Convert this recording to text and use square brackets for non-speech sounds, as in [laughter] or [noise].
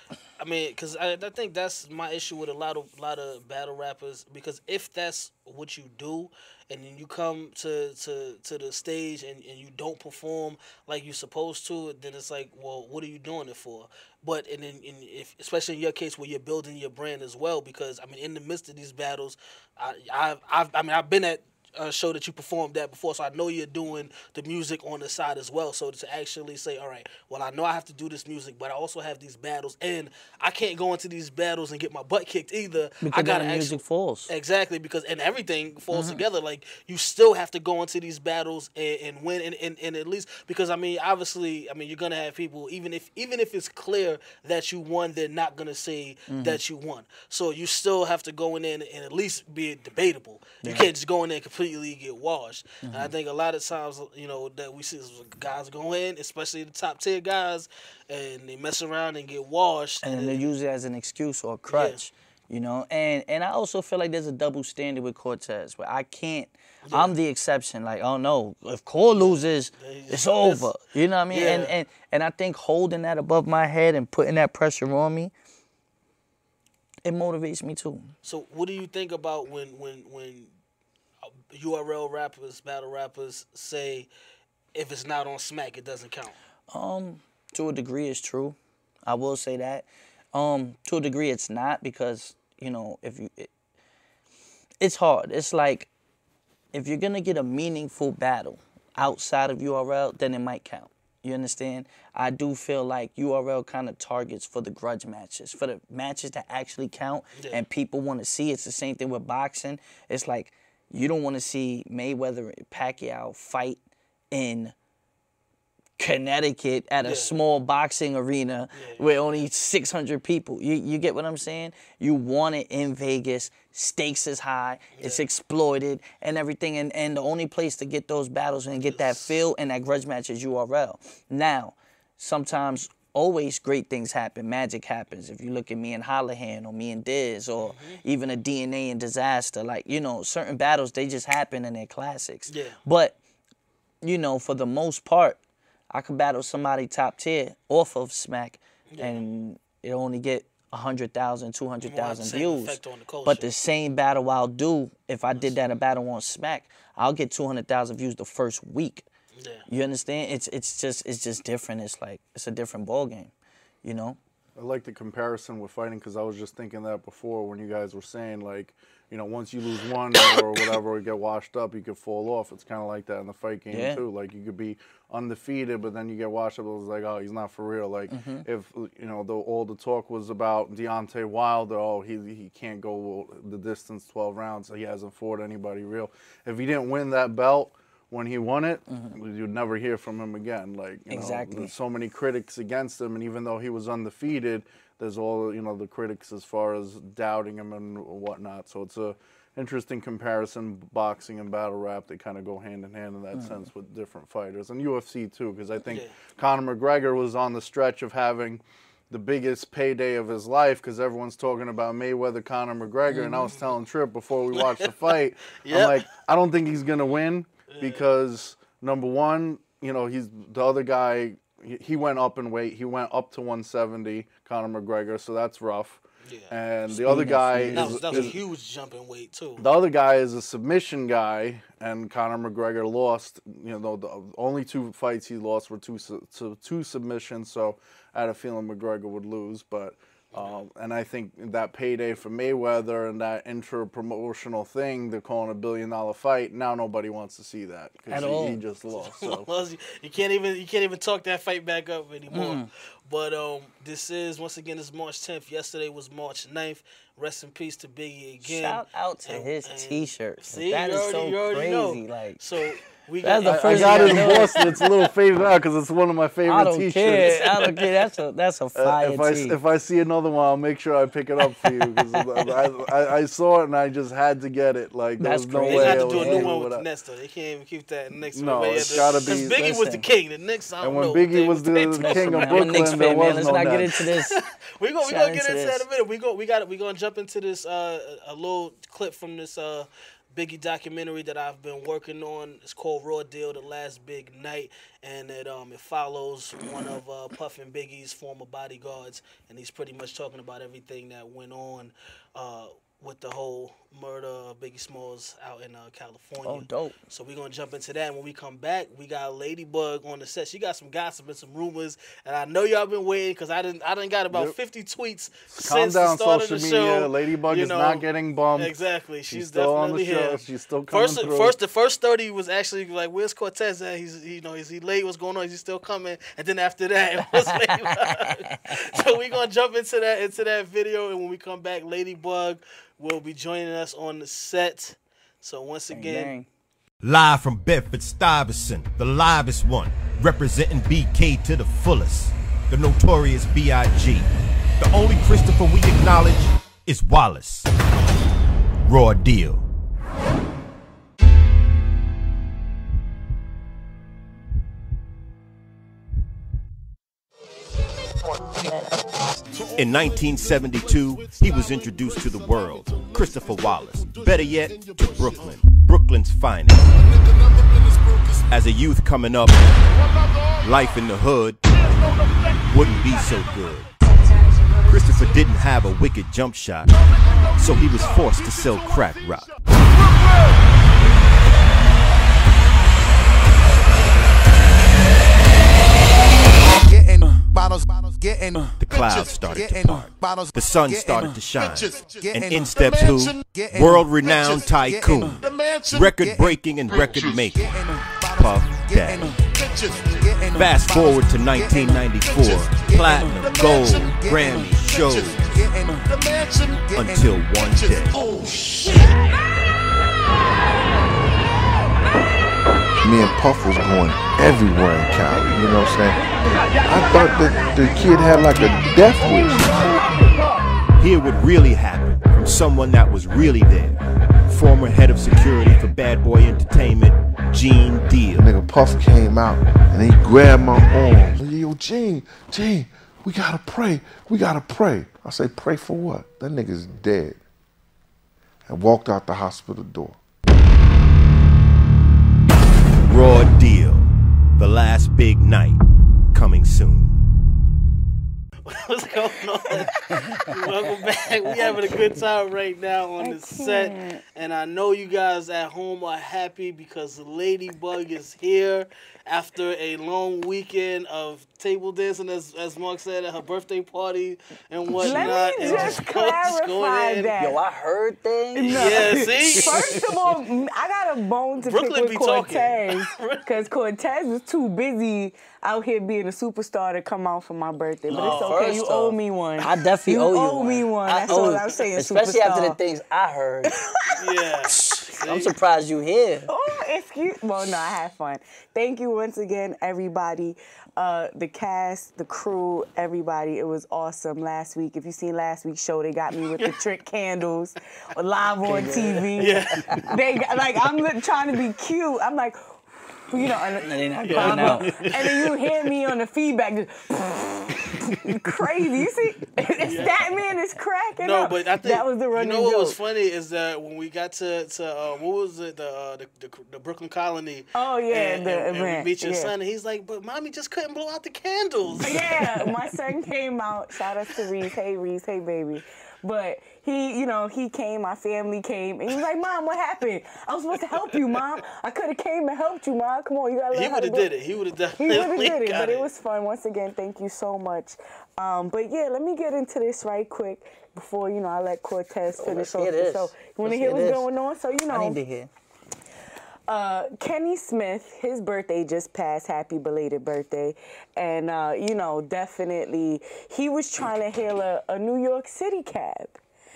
[coughs] [clears throat] I mean, because I, I think that's my issue with a lot of lot of battle rappers. Because if that's what you do, and then you come to, to, to the stage and, and you don't perform like you're supposed to, then it's like, well, what are you doing it for? But and then, in, if, especially in your case where you're building your brand as well, because I mean, in the midst of these battles, I, I've, I've I mean, I've been at uh, show that you performed that before, so I know you're doing the music on the side as well. So to actually say, all right, well, I know I have to do this music, but I also have these battles, and I can't go into these battles and get my butt kicked either. I Because gotta then the music falls. exactly because and everything falls Mm-hmm. together. Like you still have to go into these battles and, and win, and, and, and at least because I mean, obviously, I mean, you're gonna have people even if even if it's clear that you won, they're not gonna say Mm-hmm. that you won. So you still have to go in there and, and at least be debatable. You can't just go in there and completely get washed. And I Mm-hmm. think a lot of times, you know, that we see guys go in, especially the top tier guys, and they mess around and get washed. and then they use it as an excuse or a crutch. You know, and and I also feel like there's a double standard with Cortez where I can't. I'm the exception. Like, oh no, if Core loses, it's over. You know what I mean? And Yeah. and and I think holding that above my head and putting that pressure on me, it motivates me too. So, what do you think about when when when URL rappers, battle rappers say if it's not on Smack, it doesn't count? Um, to a degree, it's true. I will say that. Um, to a degree, it's not because you know if you, it, it's hard. It's like if you're gonna get a meaningful battle outside of URL, then it might count. You understand? I do feel like URL kind of targets for the grudge matches, for the matches that actually count and people want to see. It's the same thing with boxing. It's like you don't want to see Mayweather and Pacquiao fight in Connecticut at a small boxing arena with only 600 people. You you get what I'm saying? You want it in Vegas. Stakes is high. It's exploited and everything. And and the only place to get those battles and get that feel and that grudge match is URL. Now, sometimes always great things happen. Magic happens. If you look at me and Hollahan or me and Diz or even a DNA and Dizaster, like you know, certain battles they just happen and they're classics. Yeah. But you know, for the most part, I could battle somebody top tier off of Smack, and it only get 100,000, 200,000 views. the. But the same battle I'll do, if I did that a battle on Smack, I'll get 200,000 views the first week. Yeah. You understand? It's it's just it's just different. It's like it's a different ball game, you know. I like the comparison with fighting because I was just thinking that before when you guys were saying like, you know, once you lose one or whatever, or get washed up, you could fall off. It's kind of like that in the fight game Yeah. too. Like you could be undefeated, but then you get washed up. It was like, oh, he's not for real. Like Mm-hmm. if you know, the, all the talk was about Deontay Wilder. Oh, he he can't go the distance, twelve rounds. He hasn't fought anybody real. If he didn't win that belt. When he won it, you'd never hear from him again. Like you know, Mm-hmm. Exactly. there's so many critics against him, and even though he was undefeated, there's all you know the critics as far as doubting him and whatnot. So it's a interesting comparison. Boxing and battle rap they kind of go hand in hand in that sense with different fighters and UFC too, because I think Yeah. Conor McGregor was on the stretch of having. The biggest payday of his life because everyone's talking about Mayweather, Conor McGregor, and I was telling Trip before we watched the fight, [laughs] Yep. I'm like, I don't think he's gonna win because number one, you know, he's the other guy. He, he went up in weight. He went up to 170, Conor McGregor. So that's rough. Yeah. And the other guy That is, was, that was a is- huge jump in weight too. the other guy is a submission guy, and Conor McGregor lost. You know, the only two fights he lost were two to two submissions. So I had a feeling McGregor would lose, but. Um, and I think that payday for Mayweather and that intra-promotional thing, they're calling a billion-dollar fight. Now nobody wants to see that because he, he just [laughs] lost. So you can't even you can't even talk that fight back up anymore. Mm. But um, this is once again it's March 10th. Yesterday was March 9th. Rest in peace to Biggie again. Shout out to And- his and- T-shirt. See, that you is already, so you already crazy. know. Like so We That's got, the I first got it in Boston. It's a little faded out because it's one of my favorite I don't T-shirts. care. I don't care. That's a that's a [laughs] Uh, fire if I if I see another one, I'll make sure I pick it up for you because I, I, I saw it and I just had to get it. Like there That's was no crazy. They way. got I to do a new one with the Nets though. They can't even keep that Knicks. No, one. it's gotta be. [laughs] Because be- Biggie was the king. The Knicks. I don't And when know. Biggie They- was the, the king of man, I'm Knicks Brooklyn, there fan, man. was Let's no not get into this. [laughs] we go we gonna get into that in a minute. We go we got we gonna jump into this uh a little clip from this uh Biggie documentary that I've been working on. It's called Raw Deal: The Last Big Night, and it um it follows one of uh, Puff and Biggie's former bodyguards, and he's pretty much talking about everything that went on uh with the whole murder of Biggie Smalls out in uh, California. Oh, dope. So we're gonna jump into that. When we come back, we got Ladybug on the set. She got some gossip and some rumors, and I know y'all been waiting because I didn't. I didn't got about Yep. 50 tweets Calm since down, the start social of the media. show. Ladybug you is know. not getting bumped. Exactly, she's, She's still on the definitely show. here. She's still coming first, through. First, the first 30 was actually like, "Where's Cortez at? He's, you know, is he late? What's going on? Is he still coming?" And then after that, [laughs] it was Ladybug. [laughs] so we're gonna jump into that into that video, and when we come back, Ladybug will be joining us on the set. So once again. Dang. Live from Bedford Stuyvesant, the livest one, representing BK to the fullest. The notorious B.I.G. The only Christopher we acknowledge is Wallace. Raw deal. In 1972, he was introduced to the world, Christopher Wallace. Better yet, to Brooklyn, Brooklyn's finest. As a youth coming up, life in the hood wouldn't be so good. Christopher didn't have a wicked jump shot, so he was forced to sell crack rock. Getting uh, The clouds started to part. The sun started to shine. And in steps who? World renowned tycoon. Record breaking and record making. Puff Daddy. Fast forward to 1994. Platinum, gold, Grammy, shows. Until one day. Me and Puff was going everywhere in Cali, you know what I'm saying? I thought that the kid had like a death wish. Hear what really happened from someone that was really there. Former head of security for Bad Boy Entertainment, Gene Deal. Nigga Puff came out and he grabbed my arm. Yo, Gene, Gene, we gotta pray. We gotta pray. I say, pray for what? That nigga's dead. And walked out the hospital door. Raw Deal. The last big night. Coming soon. [laughs] What's going on? Welcome back. We having a good time right now on the set, and I know you guys at home are happy because Ladybug is here after a long weekend of table dancing, as as Mark said, at her birthday party and whatnot. Let me and just [laughs] go- going clarify in. that. Yo, I heard things. No. Yeah, see? [laughs] First of all, I got a bone to Brooklyn pick with talking. Cortez [laughs] because Cortez was too busy out here being a superstar to come out for my birthday. But it's okay. You off, owe me one. I definitely you owe you owe one. me one. I That's owe all I'm saying. Especially after the things I heard. Yeah. I'm surprised you here. Oh, excuse. Well, no, I had fun. Thank you once again, everybody. Uh, the cast, the crew, everybody. It was awesome last week. If you seen last week's show, they got me with the [laughs] trick candles live on TV. Yeah. They got, like I'm trying to be cute. I'm like, you know, and, they not I'm- out. and then you hear me on the feedback. Just [laughs] crazy. You see, [laughs] that man is cracking No, up. but I think that was the you running know what joke. was funny is that when we got to to uh, what was it the, uh, the the the Brooklyn Colony. Oh, yeah, and, the and, and we meet your yeah. son, and he's like, "But mommy just couldn't blow out the candles." Yeah, my [laughs] son came out. Shout out to Reese. Hey, Reese. Hey, baby. But he, you know, he came. My family came, and he was like, "Mom, what happened? I was supposed to help you, Mom. I could have came and helped you, Mom. Come on, you gotta learn He would have do did it. He would have [laughs] He definitely would have did it, got but it was fun. Once again, thank you so much. Um, but yeah, let me get into this right quick before you know I let Cortez finish let's off hear the this. show. You want Let's to hear hear what's this. going on? So you know, I need to hear. Uh, Kenny Smith, his birthday just passed. Happy belated birthday. And, uh, you know, definitely, he was trying to hail a, a New York City cab.